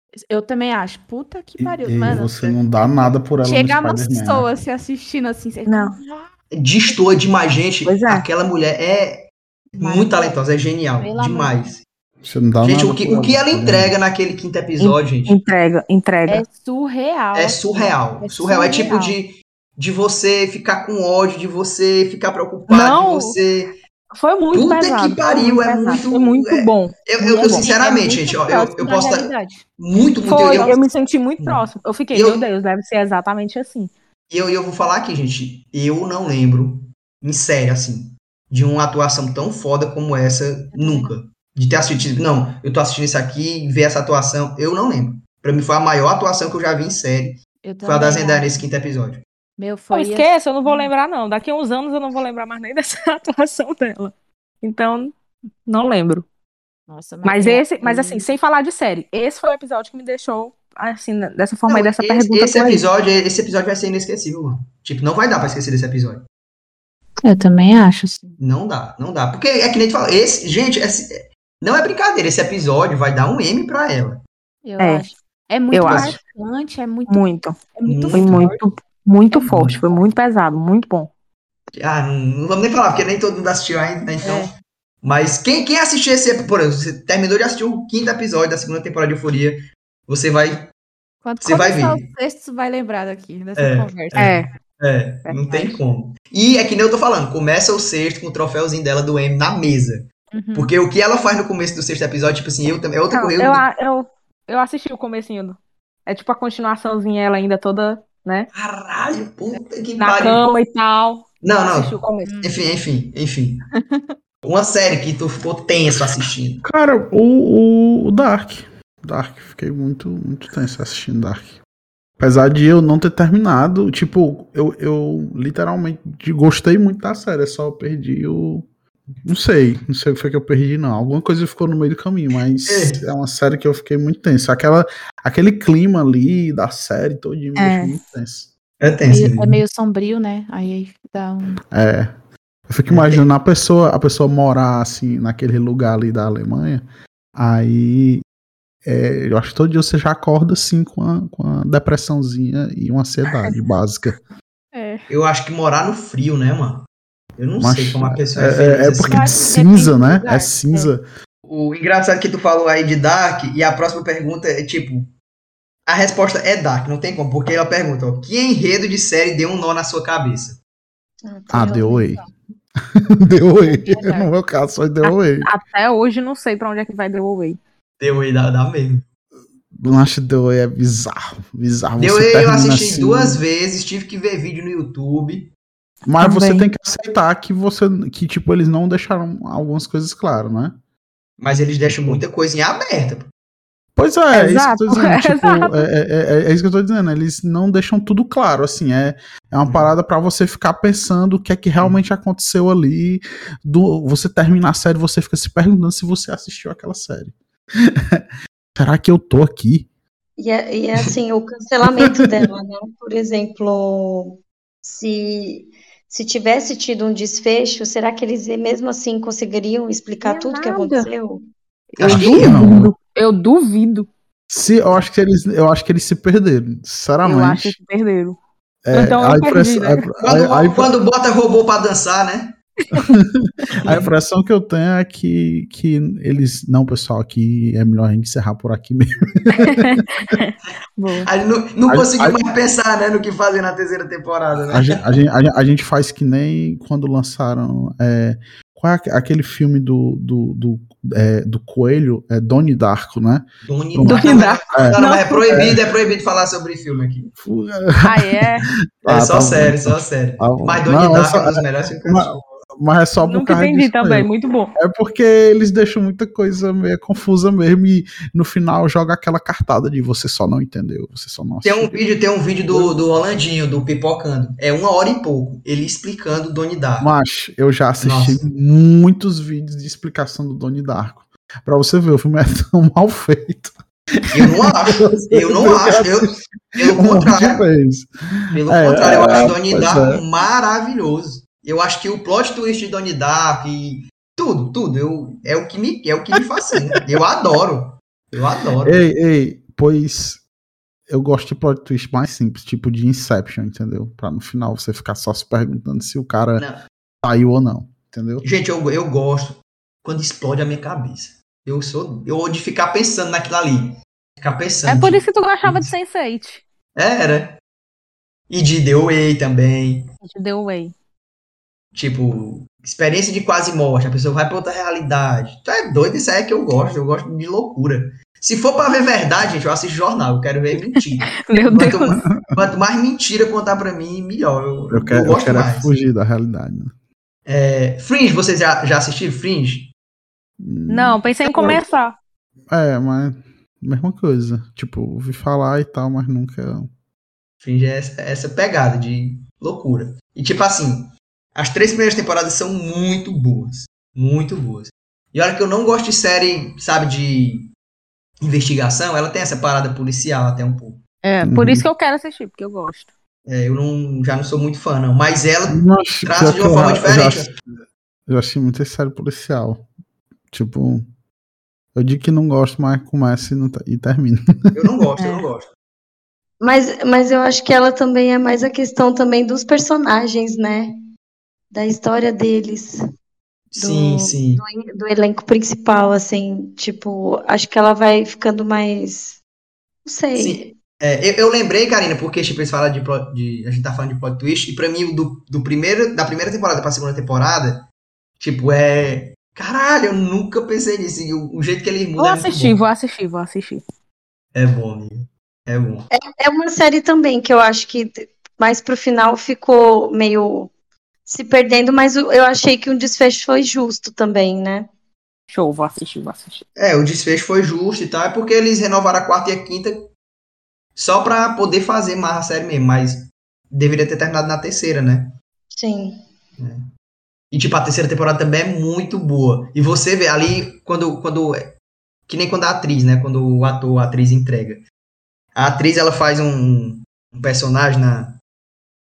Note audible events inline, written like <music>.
Eu também acho. Puta que pariu, E, e mano. você não dá nada por ela Chegar no umas Spider-Man. né? pessoas se assistindo assim. Você... Não. Destoa demais, gente. Pois é. Aquela mulher é muito talentosa, é genial. Pelo amor demais. Você não dá Gente, nada o que, por o que ela né? tá ligado? entrega naquele quinto episódio, gente, Entrega, entrega. É surreal. é surreal. É surreal. É tipo surreal. de, de você ficar com ódio, de você ficar preocupado, Não. de você. Foi muito Puta que pesado. pariu, é pesado, muito- foi muito é- bom. Eu, Muito eu- eu bom. sinceramente, gente, ó, eu, eu posso estar muito, muito. Foi, eu- Hum. eu me senti muito próximo. Eu fiquei, Eu- meu Deus, deve ser exatamente assim. E eu, e eu vou falar aqui, gente, eu não lembro, em sério, assim, de uma atuação tão foda como essa, nunca. De ter assistido, não, eu tô assistindo isso aqui, ver essa atuação, eu não lembro. Pra mim foi a maior atuação que eu já vi em série, Eu foi a da também Zendaya acho. nesse quinto episódio. Meu, foi. assim. Não esqueça, eu não vou lembrar, não. Daqui a uns anos eu não vou lembrar mais nem <laughs> dessa atuação dela. Então, não lembro. Nossa, Mas é- esse, mas assim, sem falar de série, esse foi o episódio que me deixou assim dessa forma Não, aí dessa esse, pergunta. esse tua aí. episódio, esse episódio vai ser inesquecível, mano. Tipo, não vai dar pra esquecer desse episódio. Eu também acho. Assim. Não dá, não dá. Porque é que nem tu fala, esse, gente, esse- não é brincadeira, esse episódio vai dar um M pra ela. Eu É. acho. É muito Eu acho. marcante, é muito, Muito. é muito Foi Muito. muito, muito forte. Foi muito pesado, muito bom. Ah, não, não vamos nem falar, porque nem todo mundo assistiu ainda, né? Então. É. Mas quem, quem assistiu esse, por exemplo, você terminou de assistir o quinto episódio da segunda temporada de Euforia, você vai. Quando Você vai começar ver. tá o sexto, vai lembrar daqui, dessa É, conversa. É. É, não tem como. E é que nem eu tô falando, começa o sexto com o troféuzinho dela do M na mesa. Hum. Uhum. Porque o que ela faz no começo do sexto episódio, tipo assim, eu também. É outra Não, coisa. Então, eu, a- eu, eu assisti o comecinho. do- É tipo a continuaçãozinha, ela ainda toda, né? Caralho, puta que Na pariu. cama Uhum. e tal. Não, não. Assisti o começo. Enfim, enfim, <laughs> enfim. Uma série que tu ficou tenso assistindo. Cara, o, o- o Dark. Dark, fiquei muito, muito tenso assistindo Dark. Apesar de eu não ter terminado, tipo, eu, eu literalmente gostei muito da série, eu só perdi o. Não sei, não sei o que foi que eu perdi, não. Alguma coisa ficou no meio do caminho, mas é uma série que eu fiquei muito tenso. Aquela, aquele clima ali da série todinho me É. deixou muito tenso. É tenso. Meio- É mesmo. meio sombrio, né? Aí dá um. É. Eu fico imaginando a pessoa, a pessoa morar assim naquele lugar ali da Alemanha. Aí é, eu acho que todo dia você já acorda assim com a, com a depressãozinha e uma <laughs> ansiedade básica. É. Eu acho que morar no frio, né, mano? Eu não Mas- sei como a pessoa É, feliz é, é assim. porque Eu é acho que depende cinza, do né? lugar, É cinza. O engraçado que tu falou aí de Dark, e a próxima pergunta é tipo. A resposta é Dark, não tem como, porque ela pergunta, ó, que enredo de série deu um nó na sua cabeça? Ah, deu oi. É <laughs> deu oi. No meu caso, foi deu <laughs> oi. Até hoje não sei pra onde é que vai The Away. Deu aí, dá, dá mesmo. Não acho que deu oi, é bizarro. Bizarro. Deu Você aí, eu termina assisti assim, duas vezes, tive que ver vídeo no YouTube. Mas você tem Também. que aceitar que você. Que, tipo, eles não deixaram algumas coisas claras, né? Mas eles deixam muita coisa em aberto. pô. Pois é, é isso que eu tô Exato, <laughs> dizendo. tipo, exato. é, é- é- é isso que eu tô dizendo. Eles não deixam tudo claro, assim. É, é uma parada pra você ficar pensando o que é que realmente aconteceu ali. Do, você termina a série, você fica se perguntando se você assistiu aquela série. <laughs> Será que eu tô aqui? E, é- e é assim, o cancelamento dela, né? Por exemplo, se, se tivesse tido um desfecho, será que eles mesmo assim conseguiriam explicar É tudo o que nada. aconteceu? Eu acho que não. Eu duvido. Se, eu, acho que eles, eu acho que eles se perderam, Eu acho sinceramente. que perderam. É, então eu a, perdi, impressão- né? a- a- Quando, a- a- quando bota robô pra dançar, né? a impressão que eu tenho é que, que eles. Não, pessoal, aqui é melhor a gente encerrar por aqui mesmo. <laughs> Boa. Aí não, não Aí- conseguiu aí- mais pensar, né, no que fazer na terceira temporada, né? A gen- a gen- a gen- a gente, faz que nem quando lançaram. é, qual é aque- aquele filme do, do, do, é, do Coelho? É Donnie Darko, né? Doni Doni Darko. Darko. Então, Não, não, Não. é proibido, é proibido falar sobre filme aqui. Fu- Ah, é? é Ah, só tá bom. sério, só sério. Tá bom. Mas Doni Não, é Darko é um só- dos melhores filmes que eu Mas, assisti. mas é só por Nunca causa entendi disso também. mesmo. Muito bom. É porque eles deixam muita coisa meio confusa mesmo e no final joga aquela cartada de você só não entendeu, você só não Tem um assistiu. vídeo, tem um vídeo do, do Rolandinho, do Pipocando. É uma hora e pouco. Ele explicando Doni Darko. Mas eu já assisti Nossa. muitos vídeos de explicação do Donnie Darko. Pra você ver, o filme é <laughs> tão mal feito. Eu não acho. <laughs> Eu não acho. Eu, pelo Um monte de contrário, <laughs> vez. Pelo É, contrário, eu é, acho Donnie pois Darko maravilhoso. Eu acho que o plot twist de Donnie Darko e tudo, tudo, eu, é, o que me, é o que me fascina. Eu adoro. Eu adoro. Ei, ei, pois eu gosto de plot twist mais simples, tipo de Inception, entendeu? Pra no final você ficar só se perguntando se o cara Não. saiu ou não, entendeu? Gente, eu, eu gosto quando explode a minha cabeça. Eu sou. Eu odeio ficar pensando naquilo ali. Ficar pensando. É, É por isso que tu gostava de Sense8. Era. E de The Way também. De The Away. Tipo, experiência de quase morte. A pessoa vai pra outra realidade. Tu é doido, isso aí é que eu gosto. Eu gosto de loucura. Se for pra ver verdade, gente, eu assisto jornal. Eu quero ver mentira. <laughs> É, Meu Quanto, Deus. quanto mais mentira contar pra mim, melhor. Eu, Eu quero, eu eu gosto quero é mais. fugir da realidade. Né? É, Fringe, vocês já, já assistiram Fringe? Hum, Não, pensei em começar. É, mas mesma coisa. Tipo, ouvi falar e tal, mas nunca. Fringe é essa, essa pegada de loucura. E tipo assim, as três primeiras temporadas são muito boas. Muito boas. E olha que eu não gosto de série, sabe, de investigação, ela tem essa parada policial até um pouco. É, Uhum. por isso que eu quero assistir, porque eu gosto. É, eu não, já não sou muito fã, não. Mas ela Nossa, Traço de uma forma já, diferente. assisti- eu já achei muita série policial. Tipo, Eu digo que não gosto, mas começa e, não te- e termina. Eu não gosto, eu não gosto. Mas, mas eu acho que ela também é mais a questão também dos personagens, né? Da história deles, Sim, sim. do elenco principal, assim, tipo, acho que ela vai ficando mais. Não sei. Sim. É, eu, eu lembrei, Karina, porque tipo, eles falam de, plot- de- A gente tá falando de plot twist, e pra mim, o do, do primeiro, da primeira temporada pra segunda temporada, tipo, é. Caralho, eu nunca pensei nisso. e O, o jeito que ele muda. Vou é muito assistir, bom. vou assistir, vou assistir. É bom, amigo. É bom. É uma série também que eu acho que t- mais pro final ficou meio se perdendo, mas o- eu achei que um desfecho foi justo também, né? Show, vou assistir, vou assistir. É, o desfecho foi justo e tal, é porque eles renovaram a quarta e a quinta só pra poder fazer mais a série mesmo, mas deveria ter terminado na terceira, né? Sim. E, tipo, a terceira temporada também é muito boa. E você vê ali, quando. quando que nem quando a atriz, né? Quando o ator, a atriz entrega. A atriz, ela faz um, um personagem na,